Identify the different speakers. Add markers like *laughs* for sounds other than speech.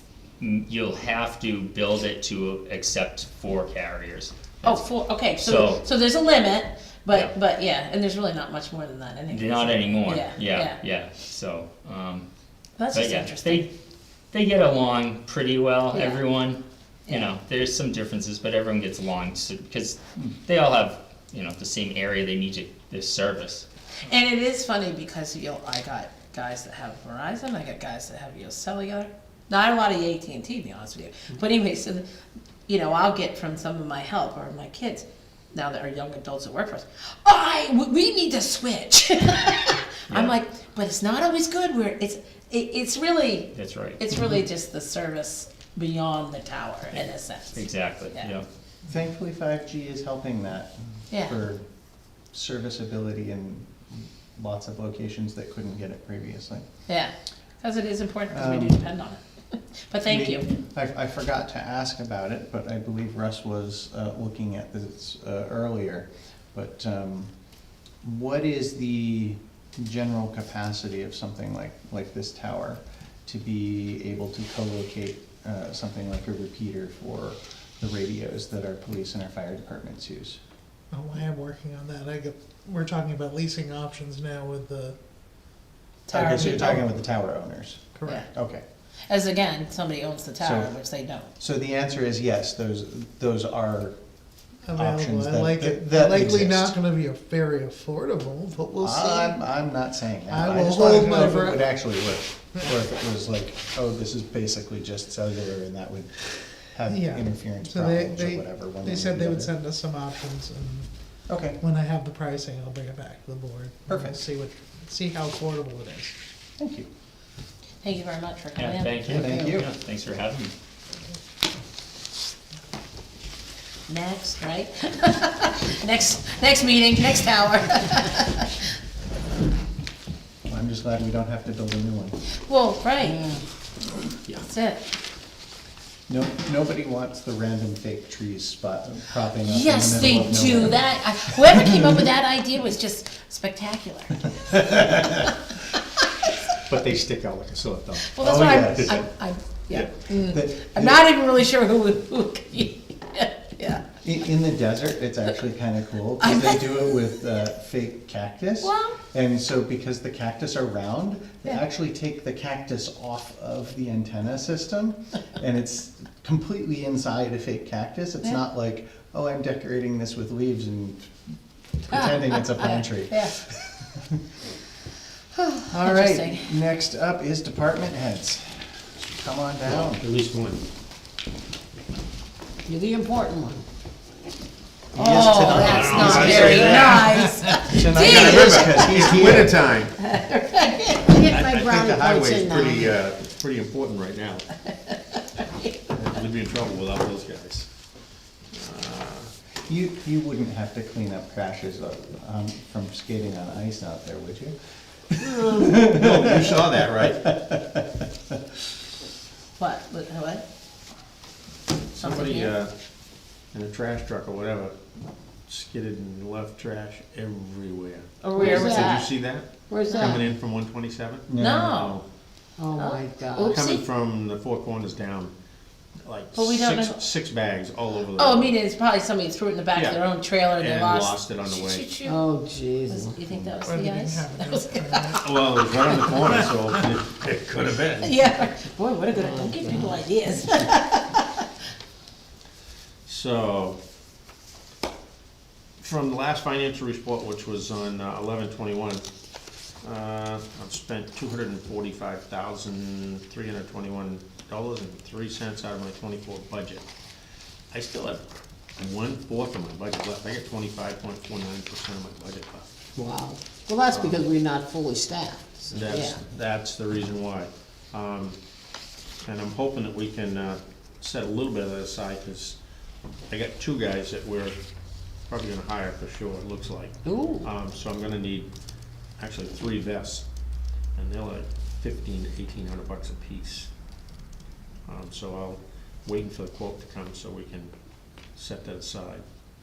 Speaker 1: m- you'll have to build it to accept four carriers.
Speaker 2: Oh, four, okay, so,
Speaker 1: So-
Speaker 2: so there's a limit,
Speaker 1: Yeah.
Speaker 2: but, but, yeah, and there's really not much more than that, I think.
Speaker 1: Not anymore,
Speaker 2: Yeah,
Speaker 1: yeah,
Speaker 2: yeah.
Speaker 1: yeah, so, um,
Speaker 2: That's
Speaker 1: but
Speaker 2: just
Speaker 1: yeah,
Speaker 2: interesting.
Speaker 1: they, they get along pretty well,
Speaker 2: Yeah.
Speaker 1: everyone. You
Speaker 2: Yeah.
Speaker 1: know, there's some differences, but everyone gets along, so, because they all have, you know, the same area they need to, their service.
Speaker 2: And it is funny because you'll, I got guys that have Verizon, I got guys that have your cellular, not a lot of AT&T, to be honest with
Speaker 1: Mm-hmm.
Speaker 2: you. But anyway, so, the- you know, I'll get from some of my help or my kids, now that are young adults that work for us, I, we- we need to switch. *laughs*
Speaker 1: Yeah.
Speaker 2: I'm like, but it's not always good, where it's, it, it's really,
Speaker 1: That's right,
Speaker 2: It's really just the service beyond the tower in a sense.
Speaker 1: exactly,
Speaker 2: Yeah. Oh,
Speaker 1: yeah.
Speaker 3: Thankfully, five G is helping that
Speaker 2: Yeah,
Speaker 3: for serviceability in lots of locations that couldn't get it previously.
Speaker 2: yeah, because it is important because we
Speaker 3: Um,
Speaker 2: do depend on it. *laughs* But thank you.
Speaker 3: I, I forgot to ask about it, but I believe Russ was, uh, looking at this, uh, earlier. But, um, what is the general capacity of something like, like this tower to be able to co-locate, uh, something like a repeater for the radios that our police and our fire departments use?
Speaker 4: Oh, I am working on that. I get, we're talking about leasing options now with the,
Speaker 2: Tower
Speaker 3: Okay, so you're
Speaker 2: people.
Speaker 3: talking with the tower owners,
Speaker 4: correct.
Speaker 3: okay.
Speaker 2: As again, somebody owns the tower,
Speaker 3: So-
Speaker 2: which they don't.
Speaker 3: So the answer is yes, those, those are, Options
Speaker 4: Available. I
Speaker 3: that-
Speaker 4: like
Speaker 3: that-
Speaker 4: it.
Speaker 3: that
Speaker 4: Likely
Speaker 3: exist.
Speaker 4: not gonna be a very affordable, but we'll
Speaker 3: I'm,
Speaker 4: see.
Speaker 3: I'm not saying that.
Speaker 4: I
Speaker 3: I
Speaker 4: will
Speaker 3: just wanted to
Speaker 4: hold my
Speaker 3: know if it
Speaker 4: breath.
Speaker 3: would actually work, or if it was like, oh, this is basically just cellular and that would have
Speaker 4: Yeah.
Speaker 3: interference
Speaker 4: So they,
Speaker 3: problems or
Speaker 4: they,
Speaker 3: whatever. one way
Speaker 4: they
Speaker 3: or
Speaker 4: said
Speaker 3: the
Speaker 4: they would
Speaker 3: other.
Speaker 4: send us some options and
Speaker 3: Okay,
Speaker 4: when I have the pricing, I'll bring it back to the board. and we'll
Speaker 3: Perfect.
Speaker 4: See what, see how affordable it is.
Speaker 3: thank you.
Speaker 2: Thank you very much for coming
Speaker 1: Yeah,
Speaker 2: in.
Speaker 1: thank you.
Speaker 3: Thank you.
Speaker 1: Yeah, Thanks for having me.
Speaker 2: Next, right? *laughs* Next, next meeting, next tower. *laughs*
Speaker 3: Well, I'm just glad we don't have to build a new one.
Speaker 2: Well, right.
Speaker 3: Mm.
Speaker 1: Yeah.
Speaker 2: That's it.
Speaker 3: No, nobody wants the random fake trees spot propping up in the middle
Speaker 2: Yes, they
Speaker 3: of
Speaker 2: do.
Speaker 3: nowhere.
Speaker 2: That, I- whoever came up with that idea was just
Speaker 3: *laughs*
Speaker 2: spectacular.
Speaker 5: But they stick out like a sore thumb.
Speaker 2: Well, that's
Speaker 3: Oh,
Speaker 2: why
Speaker 3: yes.
Speaker 2: I'm- I'm, I'm, yeah. Mm.
Speaker 3: The-
Speaker 2: I'm not even really sure who, who, *laughs* yeah.
Speaker 3: In, in the desert, it's actually kind of cool because they do it with uh, fake cactus.
Speaker 2: Wow.
Speaker 3: And so, because the cactus are round, they
Speaker 2: Yeah.
Speaker 3: actually take the cactus off of the antenna system, and it's completely inside a fake cactus. It's
Speaker 2: Yeah.
Speaker 3: not like, oh, I'm decorating this with leaves
Speaker 2: *laughs*
Speaker 3: and pretending it's a pine tree.
Speaker 2: Yeah.
Speaker 3: All right.
Speaker 2: Interesting.
Speaker 3: Next up is department heads. Come on down.
Speaker 5: At least one.
Speaker 6: You're the important one.
Speaker 3: yes,
Speaker 2: Oh,
Speaker 3: tonight.
Speaker 2: that's not very *laughs* nice.
Speaker 3: Tonight, because he's
Speaker 5: It's
Speaker 3: here.
Speaker 5: wintertime.
Speaker 6: Get
Speaker 5: I
Speaker 6: my
Speaker 5: think the
Speaker 6: brownie
Speaker 5: highway
Speaker 6: points in
Speaker 5: is pretty,
Speaker 6: now.
Speaker 5: uh, pretty important right *laughs* now. We'd be in trouble without those guys.
Speaker 3: You, you wouldn't have to clean up crashes of, um, from skating on ice out there, would you?
Speaker 5: No, you saw that, right?
Speaker 2: What, what, what?
Speaker 5: Somebody, uh, in a trash truck or whatever, skidded and left trash everywhere.
Speaker 6: Oh, where
Speaker 2: Where's
Speaker 6: was
Speaker 5: Did you
Speaker 2: that?
Speaker 5: see that?
Speaker 6: Where's
Speaker 5: Coming
Speaker 6: that?
Speaker 5: in from one twenty-seven?
Speaker 2: No,
Speaker 6: Oh, my
Speaker 2: Oops.
Speaker 6: God.
Speaker 5: Coming
Speaker 2: Oopsie.
Speaker 5: from the four corners down, like
Speaker 2: But we don't know-
Speaker 5: six, six bags all over the.
Speaker 2: oh, I mean, it's probably somebody threw it in the back of their own trailer and they
Speaker 5: And
Speaker 2: lost.
Speaker 5: lost it on the way.
Speaker 2: Shoot, shoot, shoot.
Speaker 6: Oh,
Speaker 2: Was-
Speaker 6: Jesus.
Speaker 2: You think *laughs* that was
Speaker 4: Or they
Speaker 2: the
Speaker 4: didn't
Speaker 2: ice?
Speaker 4: have it.
Speaker 5: Well, it was right on the corner, so *laughs* it could have been.
Speaker 2: Yeah, boy, what a good, don't give people ideas.
Speaker 5: So, from the last financial report, which was on uh, eleven twenty-one, uh, I've spent two hundred and forty-five thousand, three hundred twenty-one dollars and three cents out of my twenty-four budget. I still have one-fourth of my budget left, I got twenty-five point four nine percent of my budget left.
Speaker 6: Wow. Well, that's because we're not fully staffed. so,
Speaker 5: That's,
Speaker 6: yeah.
Speaker 5: that's the reason why. Um, And I'm hoping that we can uh, set a little bit of that aside, because I got two guys that we're probably gonna hire for sure, it looks like.
Speaker 6: Ooh.
Speaker 5: Um, So I'm gonna need, actually, three vests, and they're like fifteen to eighteen hundred bucks a piece. Um, So I'll, waiting for the quote to come so we can set that aside.